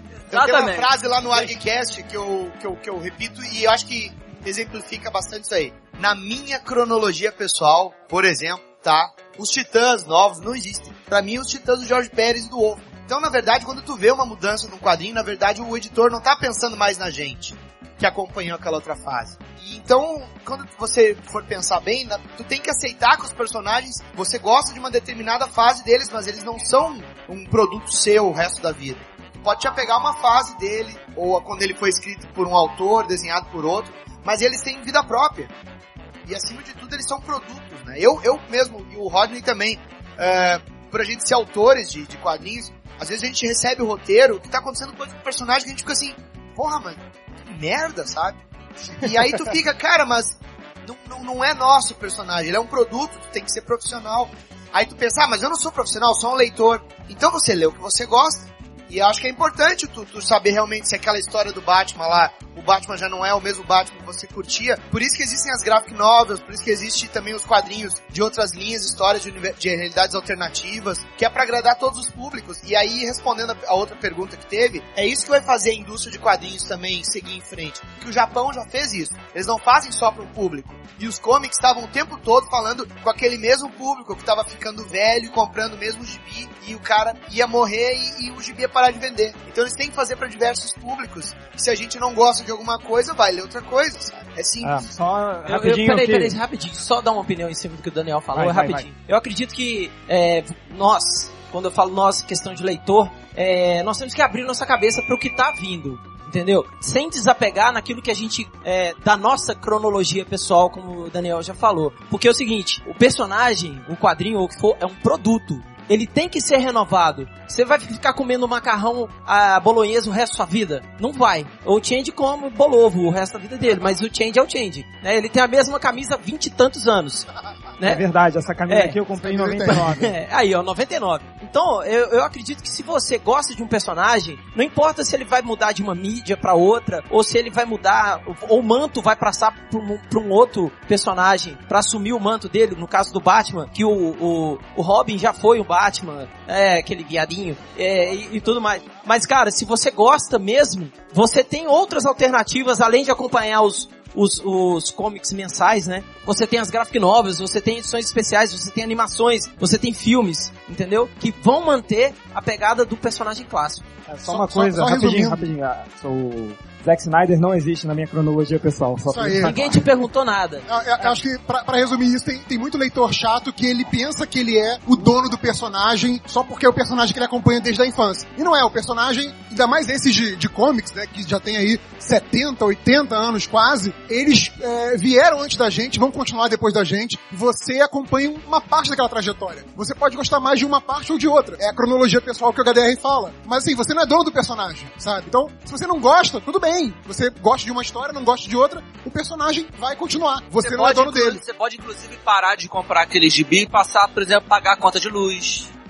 tenho uma Exatamente. frase lá no ArgCast que eu, que, eu, que eu repito e eu acho que exemplifica bastante isso aí. Na minha cronologia pessoal, por exemplo, tá? Os titãs novos não existem. Pra mim, os titãs do Jorge Pérez e do Ovo. Então, na verdade, quando tu vê uma mudança num quadrinho, na verdade, o editor não tá pensando mais na gente que acompanhou aquela outra fase. E então, quando você for pensar bem, na- tu tem que aceitar que os personagens, você gosta de uma determinada fase deles, mas eles não são um produto seu o resto da vida. Tu pode te apegar a uma fase dele, ou a quando ele foi escrito por um autor, desenhado por outro, mas eles têm vida própria. E acima de tudo, eles são produtos, né? Eu, eu mesmo, e o Rodney também, é, por a gente ser autores de, de quadrinhos, às vezes a gente recebe o roteiro que tá acontecendo coisa com o personagem que a gente fica assim, porra, mano, que merda, sabe? E aí tu fica, cara, mas não, não, não é nosso o personagem, ele é um produto, tu tem que ser profissional. Aí tu pensa, ah, mas eu não sou profissional, eu sou um leitor. Então você lê o que você gosta. E eu acho que é importante tu, tu saber realmente se aquela história do Batman lá, o Batman já não é o mesmo Batman que você curtia. Por isso que existem as graphic novels, por isso que existem também os quadrinhos de outras linhas, histórias de, univer- de realidades alternativas, que é pra agradar todos os públicos. E aí, respondendo a, a outra pergunta que teve, é isso que vai fazer a indústria de quadrinhos também seguir em frente. Que o Japão já fez isso. Eles não fazem só pro público. E os comics estavam o tempo todo falando com aquele mesmo público que tava ficando velho, comprando o mesmo gibi, e o cara ia morrer e, e o gibi ia parar de vender. Então eles têm que fazer pra diversos públicos. Se a gente não gosta de alguma coisa, vai ler outra coisa, sabe? É Ah, simples. só Eu- eu- rapidinho. peraí, que- peraí, rapidinho. Só dar uma opinião em cima do que o Daniel falou, Vai, vai, rapidinho. Eu acredito que é, nós, quando eu falo nós, questão de leitor, é, nós temos que abrir nossa cabeça para o que tá vindo. Entendeu? Sem desapegar naquilo que a gente. É, da nossa cronologia pessoal, como o Daniel já falou. Porque é o seguinte: o personagem, o quadrinho ou o que for, é um produto. Ele tem que ser renovado. Você vai ficar comendo macarrão a bolonhesa o resto da sua vida? Não vai. O Change come bolovo o resto da vida dele, mas o Change é o Change. né? Ele tem a mesma camisa há vinte e tantos anos. É verdade, essa camisa É. aqui eu comprei em 99. É, aí, ó, 99. Então, eu, eu acredito que se você gosta de um personagem, não importa se ele vai mudar de uma mídia pra outra, ou se ele vai mudar, ou o manto vai passar pra um, pra um outro personagem, pra assumir o manto dele, no caso do Batman, que o, o, o Robin já foi o Batman, é, aquele viadinho, é, e, e tudo mais. Mas, cara, se você gosta mesmo, você tem outras alternativas, além de acompanhar os, os, os comics mensais, né? Você tem as graphic novels, você tem edições especiais, você tem animações, você tem filmes, entendeu? Que vão manter a pegada do personagem clássico. É, Só uma coisa, rapidinho, rapidinho. ah, O Zack Snyder não existe na minha cronologia pessoal. Só pra deixar Ninguém te perguntou nada. Eu, eu- eu acho que, pra, pra resumir isso, tem, tem muito leitor chato que ele pensa que ele é o dono do personagem só porque é o personagem que ele acompanha desde a infância. E não é, o personagem, ainda mais esses de, de comics, né, que já tem aí 70, 80 anos quase, eles é, vieram antes da gente, vão continuar depois da gente, você acompanha uma parte daquela trajetória. Você pode gostar mais de uma parte ou de outra. É a cronologia pessoal que o HDR fala. Mas assim, você não é dono do personagem, sabe? Então, se você não gosta, tudo bem. Você gosta de uma história, não gosta de outra, o personagem vai continuar. Você, não é dono inclu- dele. Você pode, inclusive, parar de comprar aquele gibi e passar, por exemplo, pagar a conta de luz.